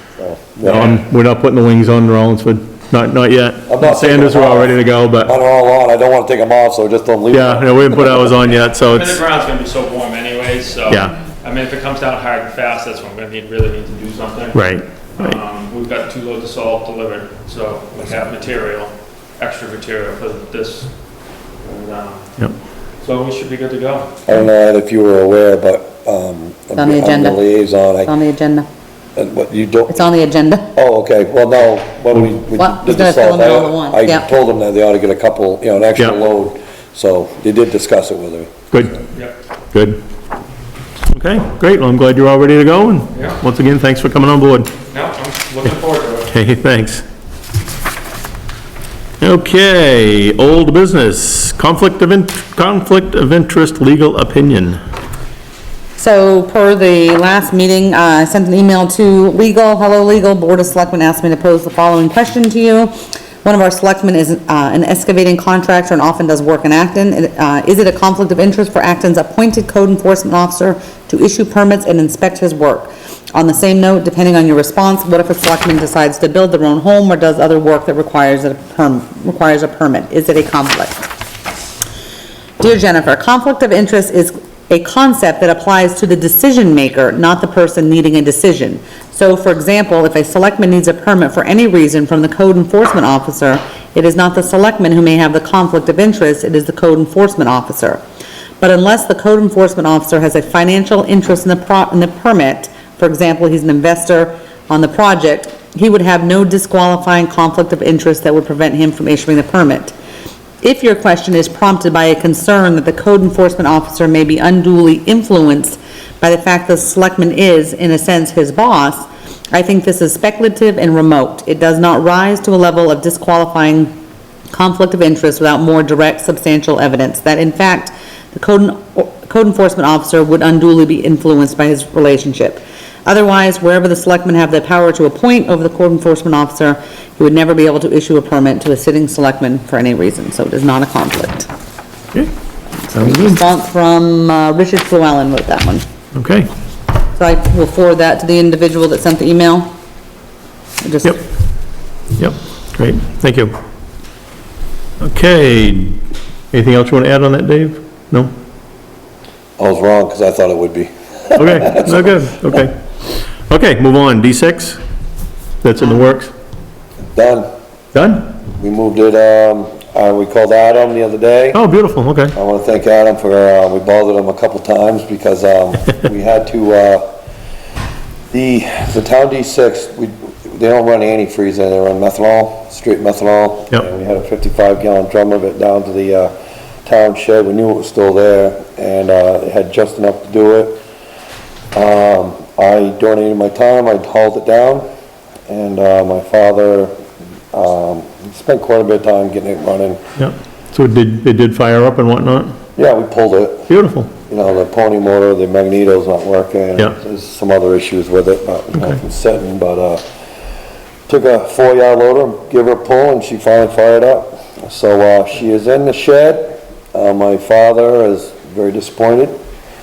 yeah. Um, we're not putting the wings on Rollinsford, not, not I'm yet. not Sanders are all ready to go, On but, and all on, I don't wanna take them off, so just don't leave yeah, them. no, we haven't put ours on yet, so And the it's, ground's gonna be so warm anyways, so. Yeah. I mean, if it comes down hard and fast, that's when we're gonna need, really need to do something. right, right, Um, we've got two loads of salt delivered, so we have material, extra material for this. And, um, Yep. So we should be good to go. I don't know Ed, if you were aware, but, um. on the I'm agenda. Liaison, It's I, on the agenda. and what, you don't, It's on the agenda. oh, okay, well, no, when we, we Well, did he's gonna the fill salt, them all at once, I, I yeah. told them that they ought to get a couple, you know, an extra Yeah. load, so they did discuss it with me. good, Yep. good. Okay, great, well, I'm glad you're all ready to go, Yeah. and once again, thanks for coming on board. No, I'm looking forward to it. Okay, thanks. Okay, old business, conflict of, in- conflict of interest legal opinion. So per the last meeting, uh, I sent an email to legal, hello legal, Board of Selectmen asked me to pose the following question to you. One of our selectmen is uh, an excavating contractor and often does work in Acton. And, uh, Is it a conflict of interest for Acton's appointed code enforcement officer to issue permits and inspect his work? On the same note, depending on your response, what if a selectman decides to build their own home or does other work that requires a perm, requires a permit? Is it a conflict? Dear Jennifer, conflict of interest is a concept that applies to the decision maker, not the person needing a decision. So for example, if a selectman needs a permit for any reason from the code enforcement officer, it is not the selectman who may have the conflict of interest, it is the code enforcement officer. But unless the code enforcement officer has a financial interest in the pro, in the permit, for example, he's an investor on the project, he would have no disqualifying conflict of interest that would prevent him from issuing the permit. If your question is prompted by a concern that the code enforcement officer may be unduly influenced by the fact the selectman is, in a sense, his boss, I think this is speculative and remote. It does not rise to a level of disqualifying conflict of interest without more direct substantial evidence that in fact, the code en- code enforcement officer would unduly be influenced by his relationship. Otherwise, wherever the selectmen have the power to appoint over the code enforcement officer, he would never be able to issue a permit to a sitting selectman for any reason, so it is not a conflict. Okay, sounds good, Response from uh, Richard Flewellen wrote that one. okay, So I will forward that to the individual that sent the email. Just- yep, yep, great, thank you. Okay, anything else you want to add on that, Dave? No? I was wrong, cause I thought it would be. Okay, no good, okay. Okay, move on, D6, that's in the works, Done, done? we moved it, um, uh, we called Adam the other day. Oh, beautiful, okay, I want to thank Adam for, uh, we bothered him a couple times because, um, we had to, uh, the, the town D6, we, they don't run antifreeze there, they run methanol, straight methanol. Yep. And we had a fifty-five gallon drum of it down to the, uh, town shed, we knew it was still there, and, uh, it had just enough to do it. Um, I donated my time, I hauled it down, and, uh, my father, um, spent quite a bit of time getting it running. yep. So it did, it did fire up and whatnot? Yeah, we pulled it, Beautiful, you know, the pony motor, the magneto's not working. Yeah. There's some other issues with it, not, Okay. nothing sitting, but, uh, took a four-yard loader, give her a pull, and she finally fired up. So, uh, she is in the shed. Uh, my father is very disappointed